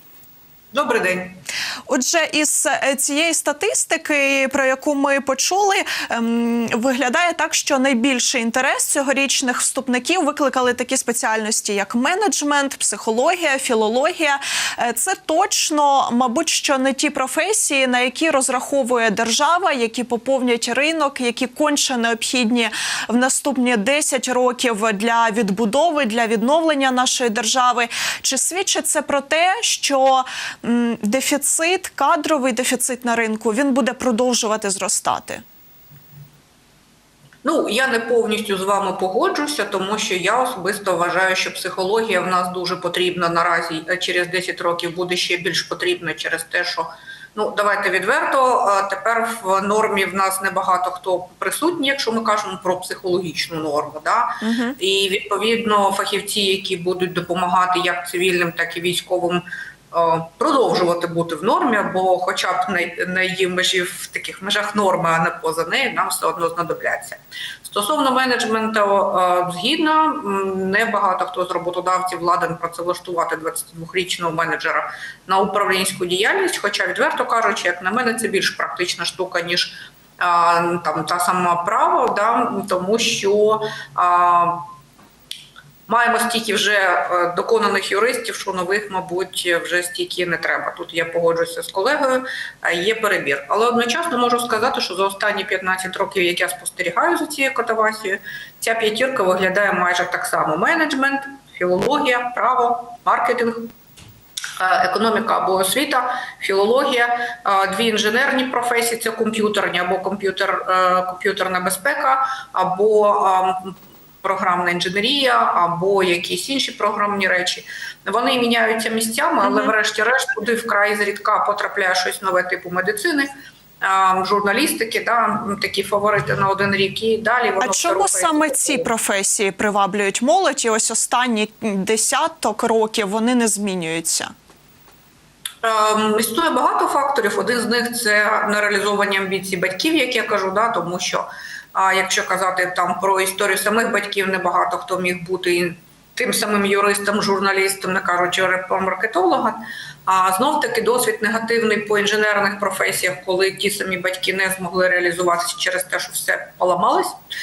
Добрий день. Отже, із е, цієї статистики, про яку ми почули, ем, виглядає так, що найбільший інтерес цьогорічних вступників викликали такі спеціальності, як менеджмент, психологія, філологія. Е, Це точно, мабуть, що не ті професії, на які розраховує держава, які поповнять ринок, які конче необхідні в наступні 10 років для відбудови, для відновлення нашої держави. Чи свідчить це про те, що дефіцит, кадровий дефіцит на ринку, він буде продовжувати зростати? Ну я не повністю з вами погоджуся, тому що я особисто вважаю, що психологія в нас дуже потрібна наразі. Через 10 років буде ще більш потрібна через те, що ну давайте відверто. е, Тепер в нормі в нас небагато хто присутній, якщо ми кажемо про психологічну норму. Да? Угу. І відповідно фахівці, які будуть допомагати як цивільним, так і військовим. Е, Продовжувати бути в нормі, бо, хоча б на, її межі в таких межах норми, а не поза нею, нам все одно знадобляться. Стосовно менеджменту, е, згідно небагато хто з роботодавців ладен працевлаштувати 22-річного менеджера на управлінську діяльність. Хоча, відверто кажучи, як на мене, це більш практична штука ніж там та сама право, да, тому що. Маємо стільки вже е, доконаних юристів, що нових, мабуть, вже стільки не треба. Тут я погоджуюся з колегою, є перебір. Але одночасно можу сказати, що за останні 15 років, як я спостерігаю за цією катавасією, ця п'ятірка виглядає майже так само: менеджмент, філологія, право, маркетинг. е, Економіка або освіта, філологія, е, дві інженерні професії це комп'ютерні або комп'ютер, е, комп'ютерна безпека, або е, програмна інженерія або якісь інші програмні речі. Вони міняються місцями, але Мгм. врешті-решт туди вкрай зрідка потрапляє щось нове типу медицини. Журналістики, да, такі фаворити на один рік, і далі воно А чому саме ці професії приваблюють молодь? І ось останні десяток років вони не змінюються. Ем, Існує багато факторів. Один з них це нереалізовані амбіції батьків, як я кажу, да, тому що а, якщо казати там про історію самих батьків, небагато хто міг бути і тим самим юристом, журналістом, не кажучи про маркетолога. А знов таки досвід негативний по інженерних професіях, коли ті самі батьки не змогли реалізуватися через те, що все поламалось,